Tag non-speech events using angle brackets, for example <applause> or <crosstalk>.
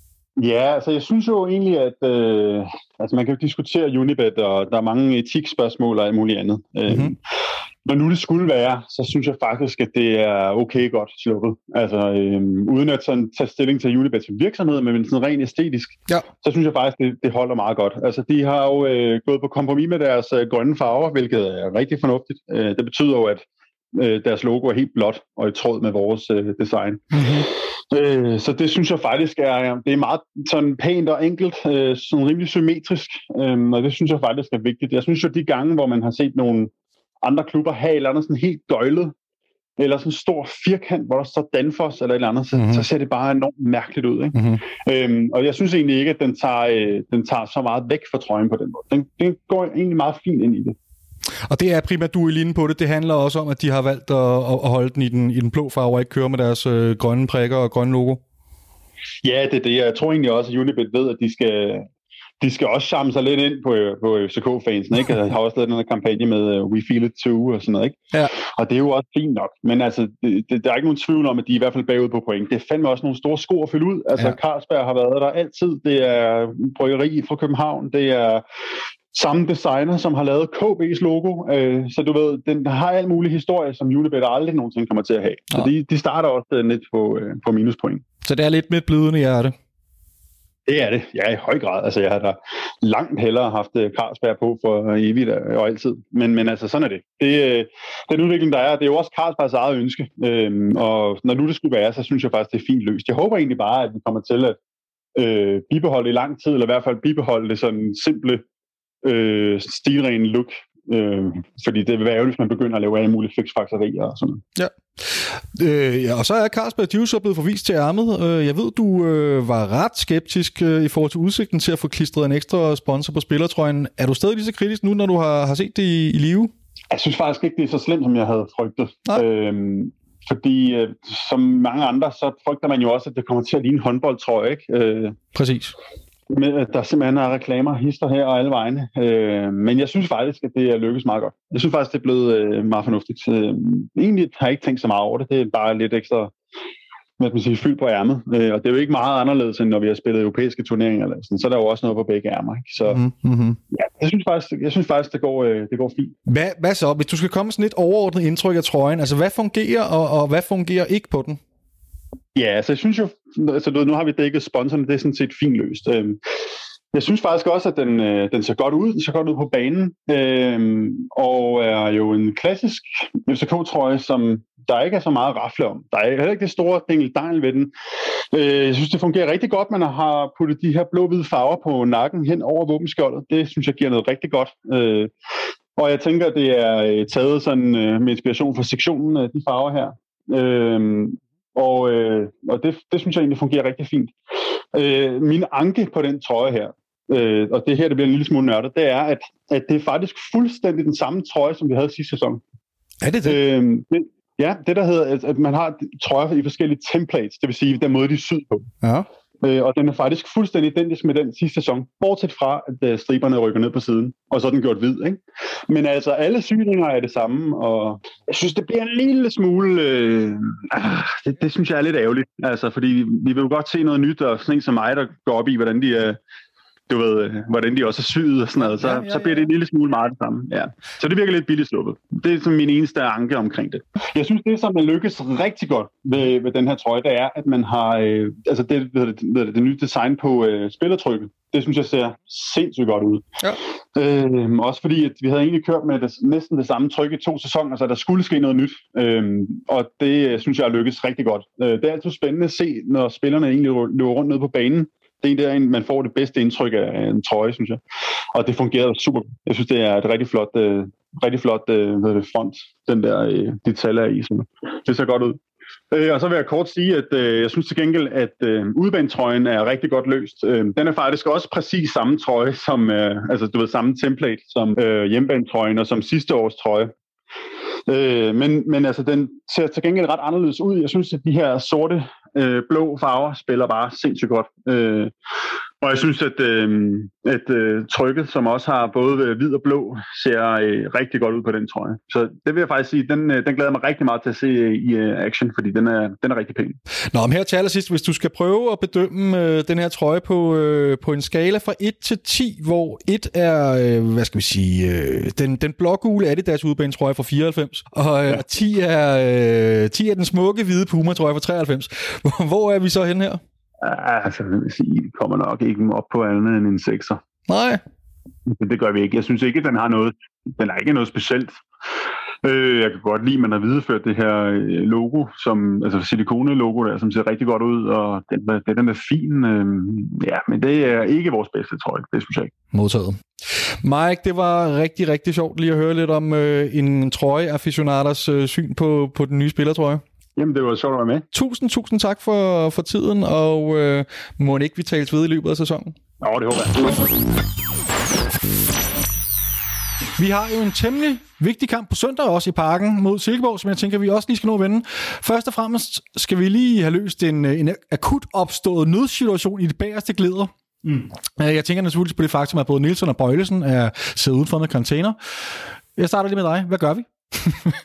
Ja, altså jeg synes jo egentlig, at øh, altså man kan jo diskutere Unibet, og der er mange etikspørgsmål og alt muligt andet. Mm-hmm. Øh, når nu det skulle være, så synes jeg faktisk, at det er okay godt sluppet. Altså, øh, uden at sådan, tage stilling til Unibet som virksomhed, men sådan rent æstetisk, ja. så synes jeg faktisk, det, det holder meget godt. Altså, de har jo øh, gået på kompromis med deres øh, grønne farver, hvilket er rigtig fornuftigt. Øh, det betyder jo, at øh, deres logo er helt blåt og i tråd med vores øh, design. Mm-hmm. Øh, så det synes jeg faktisk er, det er meget sådan pænt og enkelt, øh, sådan rimelig symmetrisk, øh, og det synes jeg faktisk er vigtigt. Jeg synes jo, de gange, hvor man har set nogle andre klubber have et eller andet sådan helt døjlet, eller sådan en stor firkant, hvor der står Danfoss eller et eller andet, så, mm-hmm. så ser det bare enormt mærkeligt ud. Ikke? Mm-hmm. Øhm, og jeg synes egentlig ikke, at den tager, øh, den tager så meget væk fra trøjen på den måde. Den, den går egentlig meget fint ind i det. Og det er primært, du inde på det. Det handler også om, at de har valgt at, at holde den i den, i den blå farve og ikke køre med deres øh, grønne prikker og grønne logo. Ja, det er det. Jeg tror egentlig også, at Unibet ved, at de skal, de skal også charme sig lidt ind på, på FCK-fansen, ikke? Jeg har også lavet den her kampagne med uh, We Feel It Too og sådan noget, ikke? Ja. Og det er jo også fint nok, men altså, det, det, der er ikke nogen tvivl om, at de er i hvert fald bagud på point. Det er fandme også nogle store sko at fylde ud. Altså, ja. Carlsberg har været der altid. Det er bryggeri fra København. Det er samme designer, som har lavet KB's logo. Øh, så du ved, den har alt mulig historie, som Unibet aldrig nogensinde kommer til at have. Så de, de starter også lidt på, øh, på minuspoint. Så det er lidt med blødende hjerte? Det er det, ja, i høj grad. Altså, jeg har da langt hellere haft øh, Carlsberg på for evigt og altid. Men, men altså, sådan er det. det øh, den udvikling, der er, det er jo også Carlsbergs eget ønske. Øhm, og når nu det skulle være, så synes jeg faktisk, det er fint løst. Jeg håber egentlig bare, at vi kommer til at øh, bibeholde det i lang tid, eller i hvert fald bibeholde det sådan simple øh, stilren look. Øh, fordi det vil være ærgerligt, hvis man begynder at lave alle mulige fiksfakserier og sådan Ja. Øh, ja, og så er Carlsberg Juice blevet forvist til ærmet. Øh, jeg ved, du øh, var ret skeptisk øh, i forhold til udsigten til at få klistret en ekstra sponsor på spillertrøjen. Er du stadig lige så kritisk nu, når du har, har set det i, i live? Jeg synes faktisk ikke, det er så slemt, som jeg havde frygtet. Øhm, fordi øh, som mange andre, så frygter man jo også, at det kommer til at ligne en håndboldtrøje. Ikke? Øh, Præcis med, at der simpelthen er reklamer, hister her og alle vegne. Øh, men jeg synes faktisk, at det er lykkes meget godt. Jeg synes faktisk, det er blevet øh, meget fornuftigt. Øh, egentlig har jeg ikke tænkt så meget over det. Det er bare lidt ekstra hvad man sige, fyld på ærmet. Øh, og det er jo ikke meget anderledes, end når vi har spillet europæiske turneringer. Eller sådan. Så er der jo også noget på begge ærmer. Ikke? Så mm-hmm. ja, jeg synes faktisk, jeg synes faktisk det, går, øh, det går fint. Hvad, hvad så? Hvis du skal komme sådan et overordnet indtryk af trøjen, altså hvad fungerer, og, og hvad fungerer ikke på den? Ja, altså jeg synes jo, altså nu har vi dækket sponsorerne, det er sådan set fint løst. Øhm, jeg synes faktisk også, at den, øh, den ser godt ud, den ser godt ud på banen, øhm, og er jo en klassisk FCK-trøje, som der ikke er så meget at rafle om. Der er heller ikke det store dejl ved den. Øh, jeg synes, det fungerer rigtig godt, man har puttet de her blå-hvide farver på nakken hen over våbenskjoldet. Det synes jeg giver noget rigtig godt. Øh, og jeg tænker, det er øh, taget sådan øh, med inspiration fra sektionen af de farver her. Øh, og, øh, og det, det synes jeg egentlig fungerer rigtig fint. Øh, min anke på den trøje her, øh, og det her det bliver en lille smule nørdet, det er, at, at det er faktisk fuldstændig den samme trøje, som vi havde sidste sæson. Er det det? Øh, det ja, det der hedder, at, at man har trøjer i forskellige templates, det vil sige den måde, de er syd på. Ja. Øh, og den er faktisk fuldstændig identisk med den sidste sæson, bortset fra, at øh, striberne rykker ned på siden, og så er den gjort hvid. Ikke? Men altså, alle syninger er det samme, og jeg synes, det bliver en lille smule... Øh, ah, det, det synes jeg er lidt ærgerligt, altså, fordi vi vil jo godt se noget nyt, og sådan en som mig, der går op i, hvordan de er du ved, øh, hvordan de også er syet og sådan noget, så, ja, ja, ja. så bliver det en lille smule meget det samme. Ja. Så det virker lidt billigt sluppet. Det er som min eneste anke omkring det. Jeg synes, det som er lykkes rigtig godt ved, ved den her trøje, det er, at man har øh, altså det, ved det, ved det, det nye design på øh, spillertrykket. Det synes jeg ser sindssygt godt ud. Ja. Øh, også fordi, at vi havde egentlig kørt med det, næsten det samme tryk i to sæsoner, så der skulle ske noget nyt. Øh, og det øh, synes jeg er lykkes rigtig godt. Øh, det er altid spændende at se, når spillerne egentlig løber rundt ned på banen, det er der, man får det bedste indtryk af en trøje, synes jeg. Og det fungerede super. Jeg synes, det er et rigtig flot, øh, rigtig flot øh, hvad det, front, den der øh, uh, detaljer i. Sådan. Det ser godt ud. Øh, og så vil jeg kort sige, at øh, jeg synes til gengæld, at øh, udbanetrøjen er rigtig godt løst. Øh, den er faktisk også præcis samme trøje, som, øh, altså du ved, samme template som øh, hjemmebanetrøjen og som sidste års trøje. Øh, men, men altså, den ser til gengæld ret anderledes ud. Jeg synes, at de her sorte, øh, blå farver spiller bare sindssygt godt. Øh, og jeg synes, at, øh, at øh, trykket, som også har både hvid og blå, ser øh, rigtig godt ud på den trøje. Så det vil jeg faktisk sige, den, øh, den glæder mig rigtig meget til at se øh, i øh, action, fordi den er, den er rigtig pæn. Nå, men her til allersidst, hvis du skal prøve at bedømme øh, den her trøje på, øh, på en skala fra 1 til 10, hvor 1 er, øh, hvad skal vi sige, øh, den, den blågule Adidas udbanetrøje fra 94, og, øh, ja. 10, er, øh, 10 er den smukke hvide Puma-trøje fra 93. <laughs> Hvor, hvor er vi så hen her? Altså, jeg vil sige, kommer nok ikke op på andet end en 6'er. Nej. Det, det gør vi ikke. Jeg synes ikke, at den har noget, den har ikke noget specielt. Øh, jeg kan godt lide, at man har videreført det her øh, logo, som, altså silikone-logo der, som ser rigtig godt ud, og den, den, den er fin. Øh, ja, men det er ikke vores bedste trøje, det synes jeg ikke. Modtaget. Mike, det var rigtig, rigtig sjovt lige at høre lidt om øh, en trøje aficionaders øh, syn på, på den nye spillertrøje. Jamen, det var sjovt at være med. Tusind, tusind tak for, for tiden, og øh, må ikke vi tales ved i løbet af sæsonen? Ja, det håber jeg. Vi har jo en temmelig vigtig kamp på søndag også i parken mod Silkeborg, som jeg tænker, vi også lige skal nå at vende. Først og fremmest skal vi lige have løst en, en akut opstået nødsituation i de bagerste glæder. Mm. Jeg tænker naturligvis på det faktum, at både Nielsen og Bøjlesen er siddet uden for en container. Jeg starter lige med dig. Hvad gør vi?